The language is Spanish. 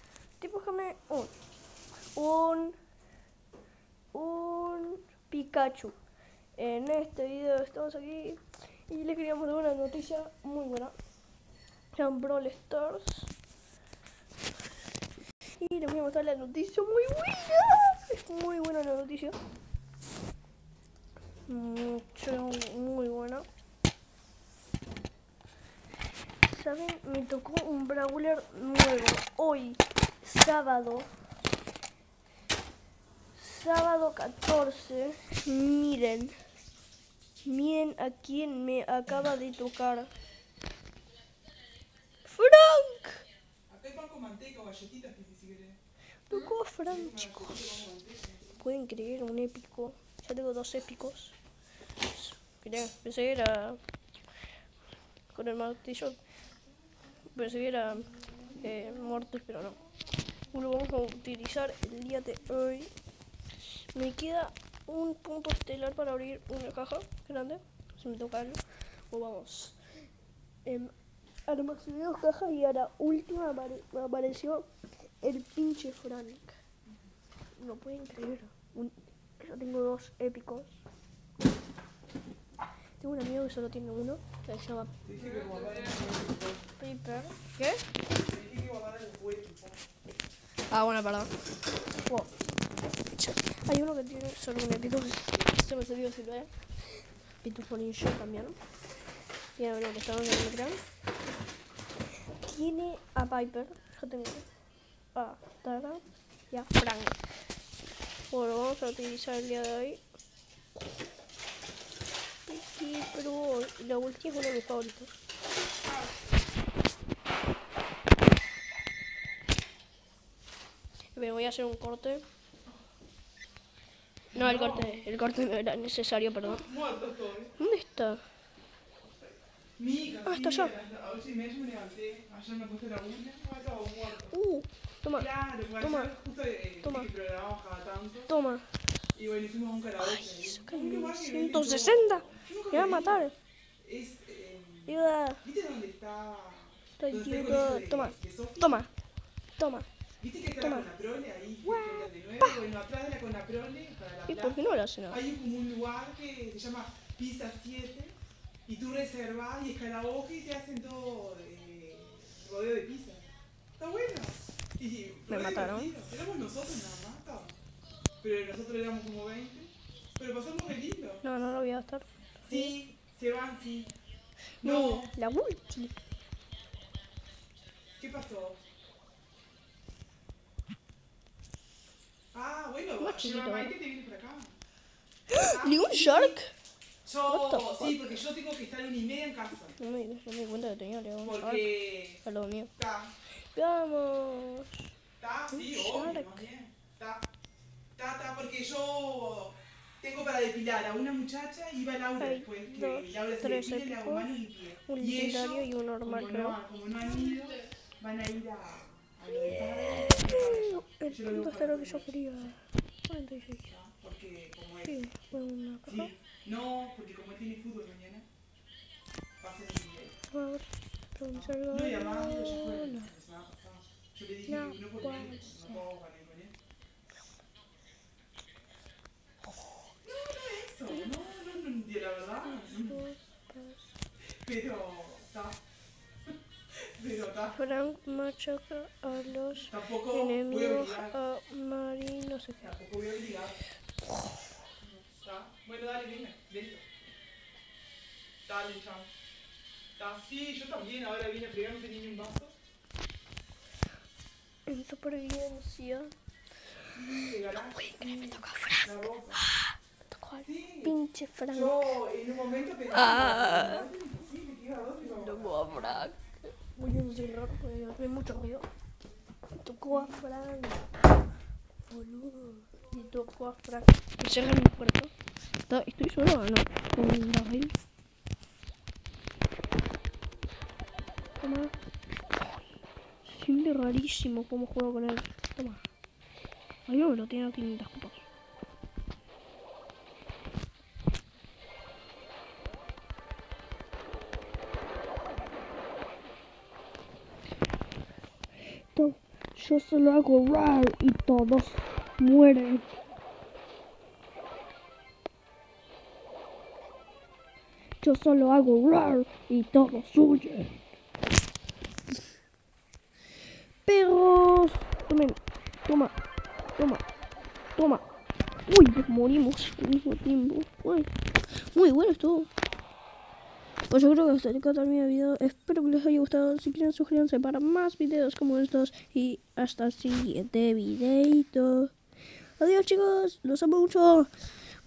Dibújame un, un, un Pikachu. En este video estamos aquí y les queríamos dar una noticia muy buena. Sean Brawl Stars. Y les voy a mostrar la noticia muy buena. Es muy buena la noticia. Mucho, muy buena. ¿Saben? Me tocó un Brawler nuevo hoy, sábado. Sábado 14. Miren. Miren a quién me acaba de tocar. ¡Frank! Acá hay pan con manteca o galletitas, Pipi, si querés. Tocó a Frank, chicos. Pueden creer, un épico. Ya tengo dos épicos. Mirá, pensé que era con el martillo. Pensé que era eh, Mortis, pero no. Lo vamos a utilizar el día de hoy. Me queda un punto estelar para abrir una caja grande. Si me toca algo. O vamos. Em, almacené dos cajas y a la última apare- me apareció el pinche Frank. No pueden creer. Un- yo tengo dos épicos. Tengo un amigo que solo tiene uno, que se llama. Piper. ¿Qué? Ah, bueno, perdón. Hay uno que tiene solo un épico se me salió Silvia. Pitufo Ninja también. Tiene uno que estamos en el ecran. Tiene a Piper. Yo tengo a Tara y a Frank. Bueno, vamos a utilizar el día de hoy. Piki, pero la ulti es uno de mis favoritos. Me voy a hacer un corte. No, el corte, el corte no era necesario, perdón. ¿Dónde está? Ah, está allá. Uh, toma, Toma. Toma. toma. Ay, lugar que venden 160. todo. Yo nunca Me va a matar. Ayuda. De- Toma, toma, toma. ¿Viste que está Toma. la Conaprole ahí? de nuevo? Bueno, atrás de la Conaprole, para la ¿Y plaza. por qué no lo hacen? Hay como un lugar que se llama Pizza 7 y tú reservas y es karaoke y te hacen todo eh, rodeo de pizza. Está bueno. Y Me mataron. divertido. Éramos nosotros nada más, estaba. Pero nosotros éramos como 20. Pero pasamos re lindo. No, no lo voy a gastar. Sí, se van, sí. No, la ulti. ¿qué pasó? Ah, bueno, Más acá. ¿Ni un shark? Yo, sí, porque yo tengo que estar una y media en casa. No me, no me di cuenta que tenía León Shark Porque al lado mío. Vamos. está, sí, obvio, shark. más bien. Está, está, porque yo tengo para depilar a una muchacha y va Laura Hay después, que dos, Laura se tres depila y le hago pies. un y ellos, y un normal, como no, como no han ido, van a ir a, a lo de padre, El Yo lo digo punto para está lo que yo quería. 46. porque como es, Sí, fue una caja. sí, no, porque como él tiene fútbol mañana, va a ser el nivel. Pronunciar algo. No, y además yo ya fue la No. semana pasada. Yo le dije No, que no por él, no ser. puedo jugar con él. No, no es eso, no, no, no, la verdad. no. Pero. Frank machaca a los a enemigos a Mari, no sé qué. Tampoco voy a obligar. Está. Bueno, dale, venga, listo. Dale, chao. Está. Sí, yo también, ahora vine a fregar, no tenía un vaso. En supervivencia. Sí, regalaste. Me toca Frank. Ropa. Me tocó al Sí. pinche Frank. Yo en un momento pensé Ah. que imposible que iba a dos, pero- tocó a Frank. Voy a encerrar porque hace mucho ruido. Tocó a Frank. Boludo. Me tocó a Frank. Me cierran mi puerta. ¿Está- ¿Estoy solo o no? Con Daryl. Toma. Se siente rarísimo cómo juego con él. Toma. Ay, no me lo tiene a 500 copas. Yo solo hago rar y todos mueren. Yo solo hago rar y todos huyen. Perros. Tomen. Toma. Toma. Toma. Uy, morimos al mismo tiempo. Uy, muy bueno esto. Pues yo creo que hasta acá termina el video. Espero que les haya gustado. Si quieren suscríbanse para más videos como estos. Y hasta el siguiente videito. Adiós chicos. Los amo mucho.